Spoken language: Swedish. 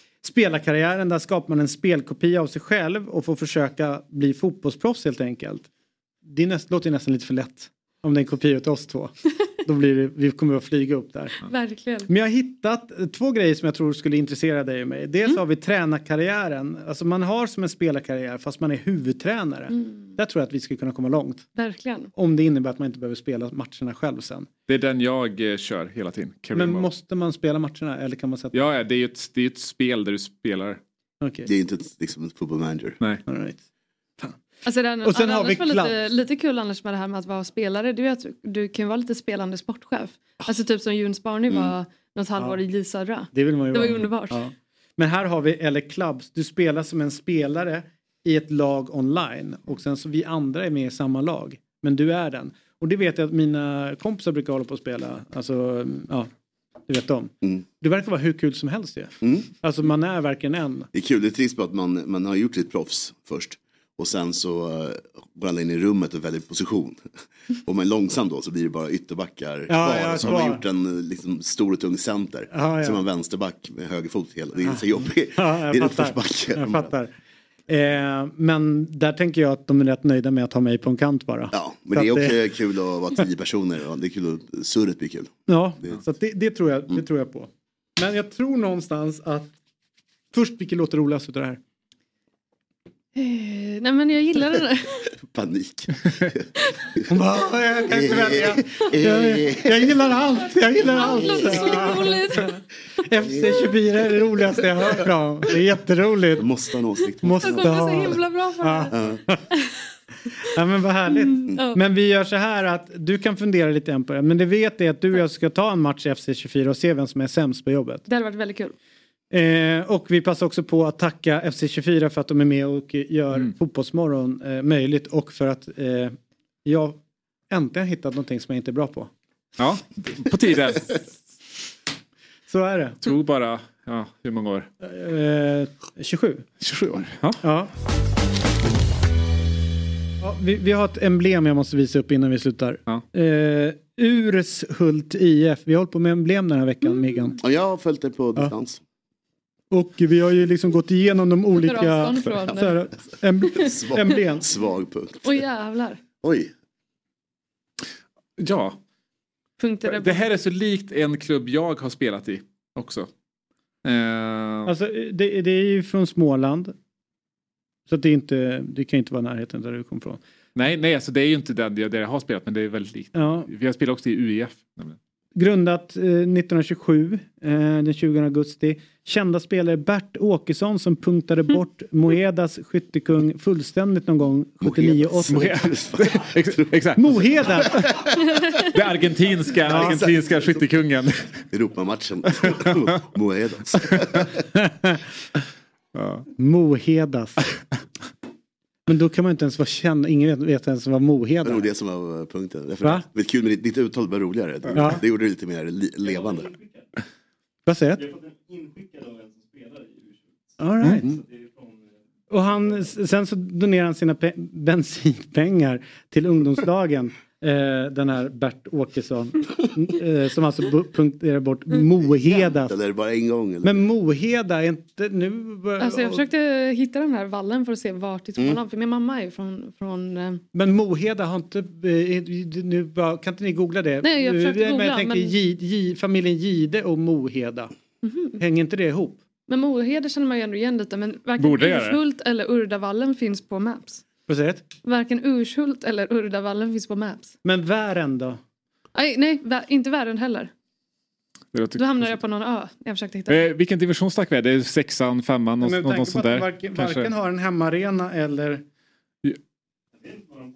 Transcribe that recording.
Spelarkarriären, där skapar man en spelkopia av sig själv och får försöka bli fotbollsproffs helt enkelt. Det är näst, låter ju nästan lite för lätt. Om det är en kopia åt oss två. Då blir det, vi kommer att flyga upp där. Verkligen. Men jag har hittat eh, två grejer som jag tror skulle intressera dig och mig. Dels har vi tränarkarriären. Alltså man har som en spelarkarriär fast man är huvudtränare. Där tror jag att vi skulle kunna komma långt. Verkligen. Om det innebär att man inte behöver spela matcherna själv sen. Det är den jag eh, kör hela tiden. Career Men mode. måste man spela matcherna eller kan man sätta... Ja, ja, det är ju ett, det är ju ett spel där du spelar. Okej. Det är ju inte ett- liksom ett football manager. Nej. All right. Alltså det Och sen ja, har annars vi var lite, klass. lite kul annars med det här med att vara spelare. Det är ju att du kan vara lite spelande sportchef. Alltså typ som Jun Sparny Mm. var något halvår i Eh, J Södra. Det vill man ju Det var vara. ju underbart. Ja. Men här har vi eller clubs. Du spelar som en spelare i ett lag online och sen så vi andra är med i samma lag. Men du är den. Och det vet jag att mina kompisar brukar hålla på att spela. Alltså, ja, du vet dem. Det verkar vara hur kul som helst det. Mm. Alltså man är verkligen en. Det är kul, det är trist på att man, man har gjort sitt proffs först. Och sen så eh, går alla in i rummet och väljer position. Om man är långsam då så blir det bara ytterbackar kvar. ja, så har man kvar. gjort en eh, liksom, stor och tung center. Ja, ja. Så är man vänsterback med högerfot hela. Det är så jobbigt. det Ja, är jag fattar. uppförsbacke. Jag fattar. Eh, men där tänker jag att de är rätt nöjda med att ha mig på en kant bara. Ja, Så men det är att eh, också kul att vara tio personer. Och det är kul att surret blir kul. Ja, Det- Mm. så att det, det, tror jag, det tror jag på. Men jag tror någonstans att... Först, vilket låter roligast utav det här? Eh, nej men jag gillar det där. Panik. Hon bara, "Åh, jag kan inte välja. Jag, jag gillar allt, jag gillar allt. FC24 är det roligaste jag hört om. Det är jätteroligt. Måste ha en åsikt. Måste Jag kommer så ha. himla bra för det. Ja men vad härligt. ja. Men vi gör så här att du kan fundera lite än på det. Men det vet är att du och jag ska ta en match i FC24 och se vem som är sämst på jobbet. Det hade varit väldigt kul. Eh, och vi passar också på att tacka FC24 för att de är med och gör Fotbollsmorgon eh, möjligt och för att eh, jag äntligen hittat någonting som jag inte är bra på. Ja, på tiden. Så är det. Tog bara, ja, hur många år? Eh, 27. 27 år. Ja. ja. Ja, vi, vi har ett emblem jag måste visa upp innan vi slutar. Eh, Urshult IF. Vi har hållit på med emblem den här veckan, Mm. Miggan. Ja, jag har följt det på distans. Och vi har ju liksom gått igenom de olika avstånd från- så här, em, Svag, emblem. svag punkt. Åh jävlar. Oj. Ja, Punkter där. det här är så likt en klubb jag har spelat i också. Eh, Alltså, det, det är ju från Småland. Så att det, är inte, det kan inte vara närheten där du kom från. nej, nej, alltså det är ju inte den jag, där jag har spelat, men det är väldigt likt. Ja. Vi har spelat också i UEF. nämligen. Grundat eh, 1927, eh, den 20 augusti. Kända spelare Bert Åkesson som punktade bort Moedas skyttekung fullständigt någon gång 79-80. Ex- Exakt. Moheda! Det argentinska, argentinska skyttekungen. Europamatchen. Moedas. Mohedas. Men då kan man inte ens vara känd, ingen vet, vet ens vad Det Moheda var är. det som var eh, punkten. Därför Va? Det är kul med ditt, ditt uttal var roligare. Det, Ja. det gjorde det lite mer li, levande. Vad säger du? All Mm. right. Och han, s- sen så donerar han sina pe- bensinpengar till ungdomsdagen. eh, den här Bert Åkesson. eh, som alltså bu- punkterar bort Moheda. Eller bara en gång. Eller? Men Moheda är inte nu... eh, bör- Alltså jag försökte hitta den här vallen för att se vart i Småland. För min mamma är ju från... från eh, Men Moheda har inte... eh, Nu, bara- kan inte ni googla det? Nej, jag försökte Eh, Men googla, jag tänker men- Gi- Gi- familjen Gide och Moheda. Mhm. Hänger inte det ihop? men Moheder känner man ju ändå igen lite. Men varken Borde göra det. Urshult eller Urdavallen finns på Maps. Vad säger du? Varken Urshult eller Urdavallen finns på Maps. Men Vären då? Aj, nej, vä- inte världen heller. Det låter- Då hamnade jag på någon ö. Jag försökte hitta. Eh, vilken division stack vi? Det är sexan, femman, någon, Men med någon, tanke på sånt att de där. Varken, kanske. varken har en hemmaarena eller... Ja.